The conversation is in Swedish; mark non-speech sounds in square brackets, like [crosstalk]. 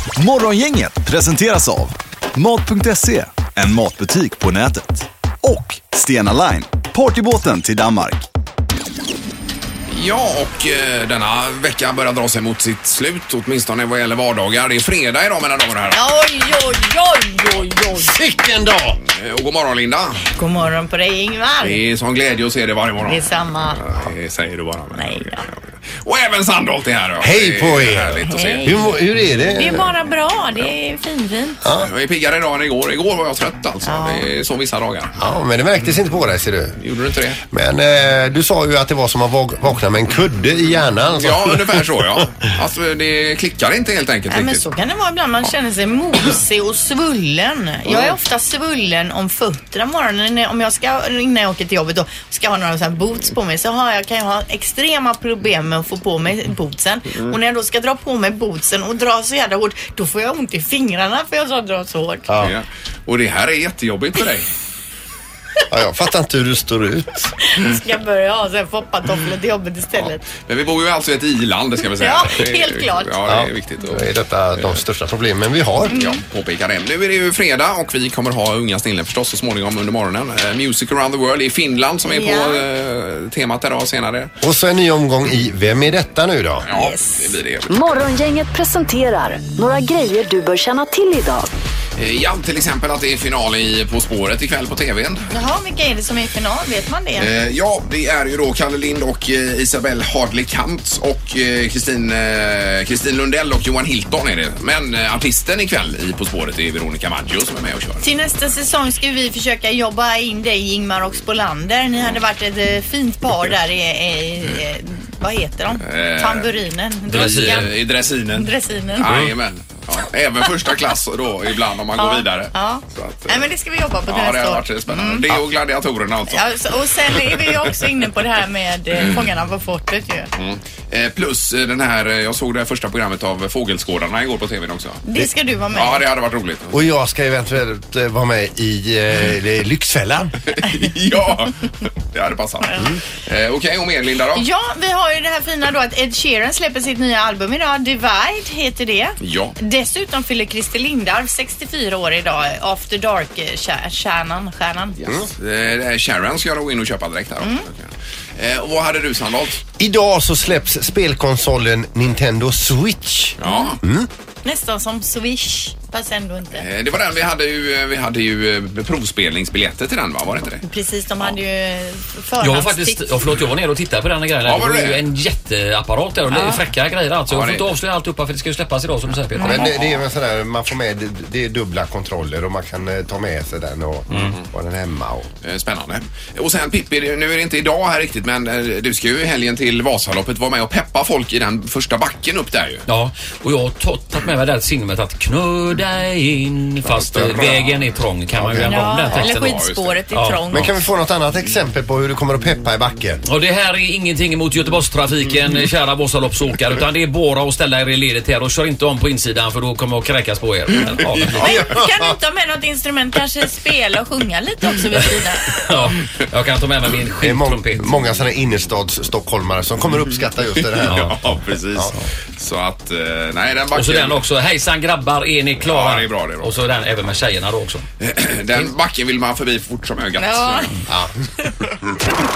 Morgongänget presenteras av Mat.se, en matbutik på nätet. Och Stena Line, partybåten till Danmark. Ja, och eh, denna vecka börjar dra sig mot sitt slut, åtminstone vad gäller vardagar. Det är fredag idag mina damer och herrar. Oj, oj, oj, oj, oj. Vilken dag! Eh, Och god morgon Linda. God morgon på dig Ingvar. Det är sån glädje att se dig varje morgon. Detsamma. Nej, säger du bara. Nej, ja. Och även Sandholt är här. ja. Hej på Det är er. Härligt att se. Hej. Hur, mår- hur är det? Det är bara bra. Det är finfint. Jag är piggare idag än igår. Igår var jag trött alltså. Ja. Det är så vissa dagar. Ja, men det märktes inte på dig ser du. Gjorde du inte det? Men eh, du sa ju att det var som att vak- vakna med en kudde i hjärnan. Så. Ja, ungefär så ja. Alltså det klickar inte helt enkelt Nej, men riktigt. så kan det vara ibland. Man känner sig mosig och svullen. Jag är ofta svullen om fötterna på morgonen. När- Om jag ska, innan jag åker till jobbet och ska ha några så här boots på mig så har jag, kan jag ha extrema problem med att få på mig bootsen. Mm. Och när jag då ska dra på mig bootsen och dra så jävla hårt, då får jag ont i fingrarna för jag har drar så hårt. Ja. Och det här är jättejobbigt för dig. Ja, jag fattar inte hur du står ut. Ska jag börja ha så här foppatofflor till jobbet istället? Men vi bor ju alltså i ett i-land, det ska vi säga. Ja, Det är- helt klart. Ja, det är viktigt Då är att detta de största problemen vi har. ja, påpeka det. Nu är det ju fredag och vi kommer ha Unga snillen förstås så småningom under morgonen. Eh, Music around the world i Finland som är på eh, temat idag senare. Och så en ny omgång i Vem är detta nu då? Ja, Yes. det blir det. Morgongänget presenterar några grejer du bör känna till idag. Eh, Ja, till exempel att det är final i På spåret ikväll på tvn. Jaha, vilka är det som är i final? Vet man det? Eh, Ja, det är ju då Kalle Lind och eh, Isabelle Hardley Kantz och eh, Kristin eh, Kristin Lundell och Johan Hilton är det. Men eh, artisten ikväll i På spåret är Veronica Maggio som är med och kör. Till nästa säsong ska vi försöka jobba in dig Ingmar och Spolander. Ni hade varit ett eh, fint par där i, i, i vad heter de? Eh, Tamburinen? Druskan? I dressinen. Dressinen? Jajamän. Ja, även första klass då ibland om man går Ja, vidare. Ja. Så att, eh, Nej, men det ska vi jobba på till ja, det har nästa år. Mm. varit spännande. Det och gladiatorerna alltså. Ja, så- och sen är vi ju också inne på det här med eh, Fångarna på fortet ju. Mm. Eh, Plus eh, den här, eh, jag såg det här första programmet av Fågelskådarna igår på tvn också. Det ska du vara med Ja, det hade varit roligt. Och jag ska eventuellt eh, vara med i [laughs] eh, Lyxfällan. [laughs] ja, det hade passat. Eh, Okej, och mer Linda då? Mm. Ja, vi har ju det här fina då att Ed Sheeran släpper sitt nya album idag. Divide heter det. Ja. Dessutom fyller Christer Lindarw 64 år idag. After Dark-stjärnan. Stjärnan. Eh, Sharon ska jag då gå in och köpa direkt Mm. här. Eh, och vad hade du Sandholt? Idag så släpps spelkonsolen Nintendo Switch. Ja, Mm. Nästan som Swish, fast ändå inte. eh, det var den vi hade ju, eh, vi hade ju eh, provspelningsbiljetter till den va? Var det inte det? Precis, de hade ju Jag var faktiskt, ja, förhandstips. förlåt, jag var nere och tittade på den här grejen. Ja, Ja, var det var det ju det? en jätteapparat där och det är fräcka grejer alltså. Ja, Jag får det- Mm. inte avslöja alltihopa för det ska ju släppas idag som du säger Peter. Men det, det är väl sån där, man får med, det- det är dubbla kontroller och man kan eh, ta med sig den och ha den hemma. Och, Eh, Spännande. Och sen Pippi, det- nu är det inte idag här riktigt men eh, du ska ju i helgen till Vasaloppet vara med och peppa folk i den första backen upp där ju. Ja, och jag har ta- tagit med mig det här signumet att knö dig in fast eh, vägen är trång kan man ju ändå om Ja, den eller texten. skit. skidspåret i Ja. trång. Men kan vi få något annat exempel på hur du kommer att peppa i backen? Och det här är ingenting emot Göteborgstrafiken, Mm. kära Vasaloppsåkare, utan det är bara att ställa er i ledet här och kör inte om på insidan för då kommer jag att kräkas på er. Mm. Ja, Men kan du inte ha med något instrument? Kanske spela och sjunga lite också vid sidan? ja, jag kan ta med mig min Det är må skintrumpet. många sådana innerstadsstockholmare som kommer uppskatta just det [laughs] här. Ja. Ja, [laughs] precis. Så att, eh, nej den backen. Och så den också. Hejsan grabbar, är ni klara? Ja, det är bra, det är bra. Och så den även med tjejerna då också. Den backen vill man förbi fort som ögat. Ja.